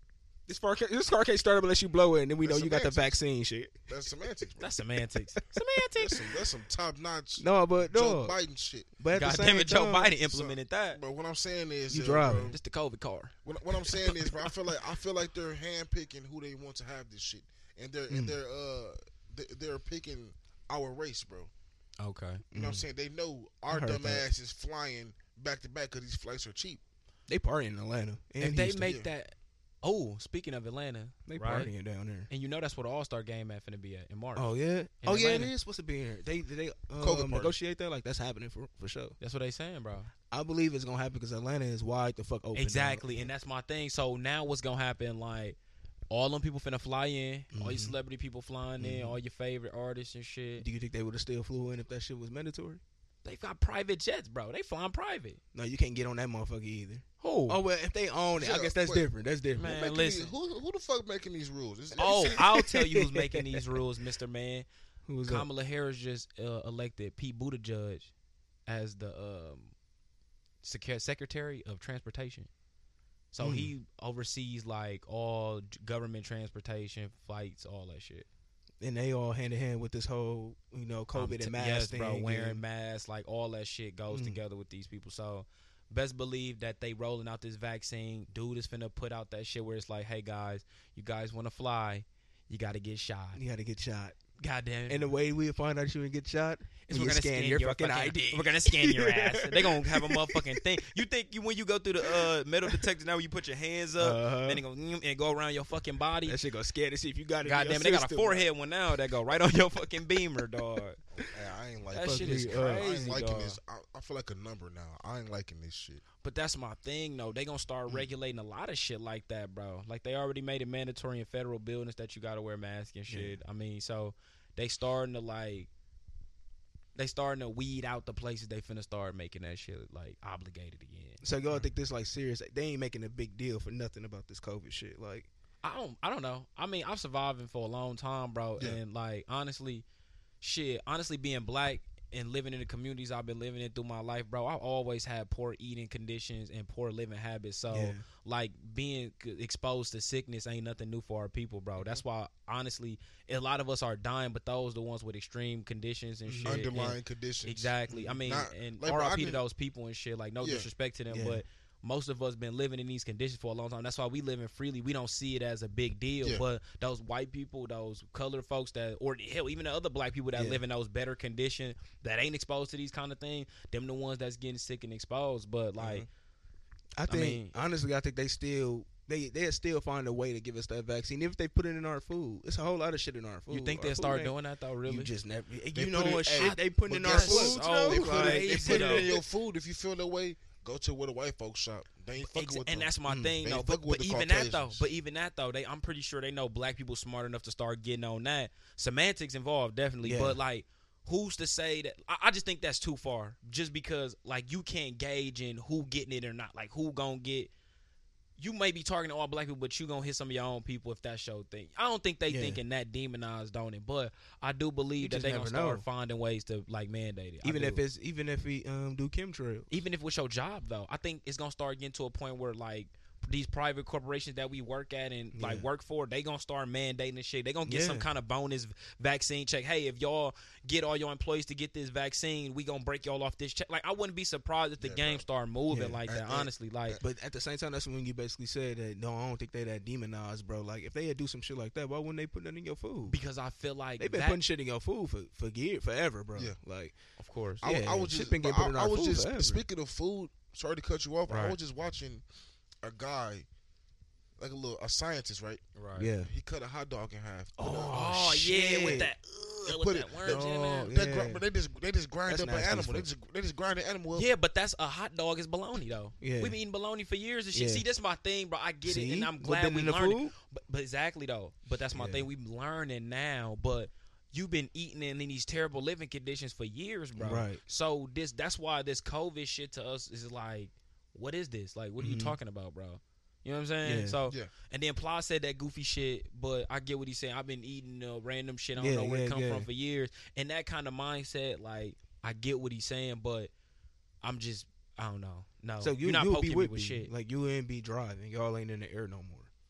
This car, can't- this car can't start up unless you blow it, and then we know That's you got the semantics. vaccine shit. That's semantics, bro. That's semantics. That's semantics. some, that's some top notch No, but Joe no. Biden shit. But at God the same damn it, Joe time- Biden implemented that. But what I'm saying is, You uh, driving. It's the COVID car. What, what I'm saying is, bro, I feel like I feel like they're handpicking who they want to have this shit, and they're Hmm. and they're uh they, they're picking our race, bro. Okay. You know what I'm saying? They know our Hmm. heard dumb that. ass is flying back to back because these flights are cheap. They partying in Atlanta. And If they Houston. make yeah. that, oh, speaking of Atlanta, they right? partying down there. And you know that's where the All Star game at finna be at in March. Oh yeah. oh yeah, it Atlanta. is supposed to be here. They did they COVID um, party. negotiate that like that's happening for for sure. That's what they saying, bro. I believe it's gonna happen because Atlanta is wide the fuck open. dog. Exactly, and that's my thing. So now what's gonna happen? Like all them people finna fly in, all your celebrity people flying in, all your favorite artists and shit. Mm-hmm. Do you think they would have still flew in if that shit was mandatory? They got private jets, bro. They flying private. No, you can't get on that motherfucker either. Who? Oh well, if they own it, I Yeah, guess that's wait. different. That's different. Man, Making listen. these- who who the fuck making these rules? It's- Oh, it's- I'll tell you who's making these rules, Mister Man. Who was that? Kamala Harris just uh, elected Pete Buttigieg as the um, secre- Secretary of Transportation. So Hmm. he oversees like all j- government transportation, flights, all that shit. And they all hand in hand with this whole you know Um, COVID t- and mask yes, thing. bro. Wearing and- masks, like all that shit goes Mm. together with these people. So best believe that they rolling out this vaccine. Dude is finna put out that shit where it's like, hey guys, you guys want to fly, you got to get shot. you had to get shot. Goddamn. And the way we find out you didn't get shot Is when we're you gonna scan, your, fucking, ID. We're gonna scan your ass. They gonna have a motherfucking thing. You think you when you go through the uh, metal detector now, where you put your hands up, Uh-huh. then they go mm, and go around your fucking body. That shit gonna scare to see if you got it. in God your damn it, they got a system. forehead one now that go right on your fucking beamer, dog. Yeah, I ain't like That fuck shit this. is me up. I ain't crazy, liking dog. this. I, I feel like a number now. I ain't liking this shit. But that's my thing, though. They gonna start regulating a lot of shit like that, bro. Like they already made it mandatory in federal buildings that you gotta wear masks and shit. I mean, so they starting to like, they starting to weed out the places they finna start making that shit like obligated again. So y'all think this like serious? They ain't making a big deal for nothing about this COVID shit. Like, I don't, I don't know. I mean, I'm surviving for a long time, bro. Yeah. And like, honestly, shit, honestly, being black and living in the communities I've been living in through my life, bro, I've always had poor eating conditions and poor living habits. So. Yeah. like being c- exposed to sickness ain't nothing new for our people, bro. That's Mm-hmm. why honestly, a lot of us are dying, but those the ones with extreme conditions and shit. Mm-hmm. Underlying and- conditions. exactly. I mean, Not- and like, bro, I RIP to didn't- those people and shit. Like no Yeah. disrespect to them, Yeah. but most of us been living in these conditions for a long time. That's why we living freely. We don't see it as a big deal. Yeah. But those white people, those colored folks that, or hell, even the other black people that Yeah. live in those better conditions that ain't exposed to these kind of things, them the ones that's getting sick and exposed. But like. Mm-hmm. I think mean- honestly, I think they still they they still find a way to give us that vaccine if they put it in our food. It's a whole lot of shit in our food. You think Our they'll food start ain't- doing that though? Really? You just never. You They know put it- what hey, shit they putting but in our guess food? what? Oh, They though? put, it, Like, they put you it in know. your food. If you feel that way, go to where the white folks shop. They ain't fucking Ex- with and them. that's my Mm. thing They though. ain't But, fucking with but the even that though, Caucasians. but even that though, they I'm pretty sure they know black people smart enough to start getting on that. Semantics involved, definitely. Yeah. But like, who's to say that? I, I just think that's too far. Just because like you can't gauge in who getting it or not. Like who gonna get. You may be targeting all black people, but you gonna hit some of your own people if that's your thing. I don't think they Yeah. thinking that demonized on it, but I do believe that just they gonna never know. start finding ways to like mandate it. I Even do. if it's even if we um do chemtrail. even if with your job though i think it's gonna start getting to a point where like these private corporations that we work at and like Yeah. work for they gonna start mandating this shit they gonna get some Yeah. kind of bonus vaccine check hey if y'all get all your employees to get this vaccine we gonna break y'all off this check like i wouldn't be surprised if the Yeah, game start moving Yeah. like And- that and- honestly like But at the same time, that's when you basically said that no, I don't think they that demonized, bro. Like if they had do some shit like that, why wouldn't they put that in your food? because i feel like They've been that, putting shit in your food for for year forever, bro. Yeah. Like of course I, Yeah, I was shit just, been getting but put in I, our I was food just forever. speaking of food. Sorry to cut you off. I Right. was just watching a guy, like a little a scientist, right? right yeah. He cut a hot dog in half. put it on- oh, yeah with shit. that And ugh, with put that it- worm Oh, in there. They, Yeah. gr- but they just they just grind That's up an nasty as animal. They fuck. just they just grind an animal up. Yeah, but that's a hot dog is bologna though. Yeah. We've been eating bologna for years and shit. Yeah. See, that's my thing, bro. I get See? it, and I'm What glad been we in the learned. food? It. But, but exactly though. But that's my Yeah. thing. We learning now, but you've been eating in, in these terrible living conditions for years, bro. Right. So this that's why this COVID shit to us is like what is this? Like, what are you talking about, bro? You know what I'm saying? Mm-hmm. Yeah. So, Yeah. and then Pla said that goofy shit, but I get what he's saying. I've been eating uh, random shit. I don't Yeah, know where yeah, it come yeah. from for years, and that kind of mindset, like, I get what he's saying, but I'm just, I don't know. No, So you are not you poking be me with with shit. Like you and be driving. Y'all ain't in the air no more.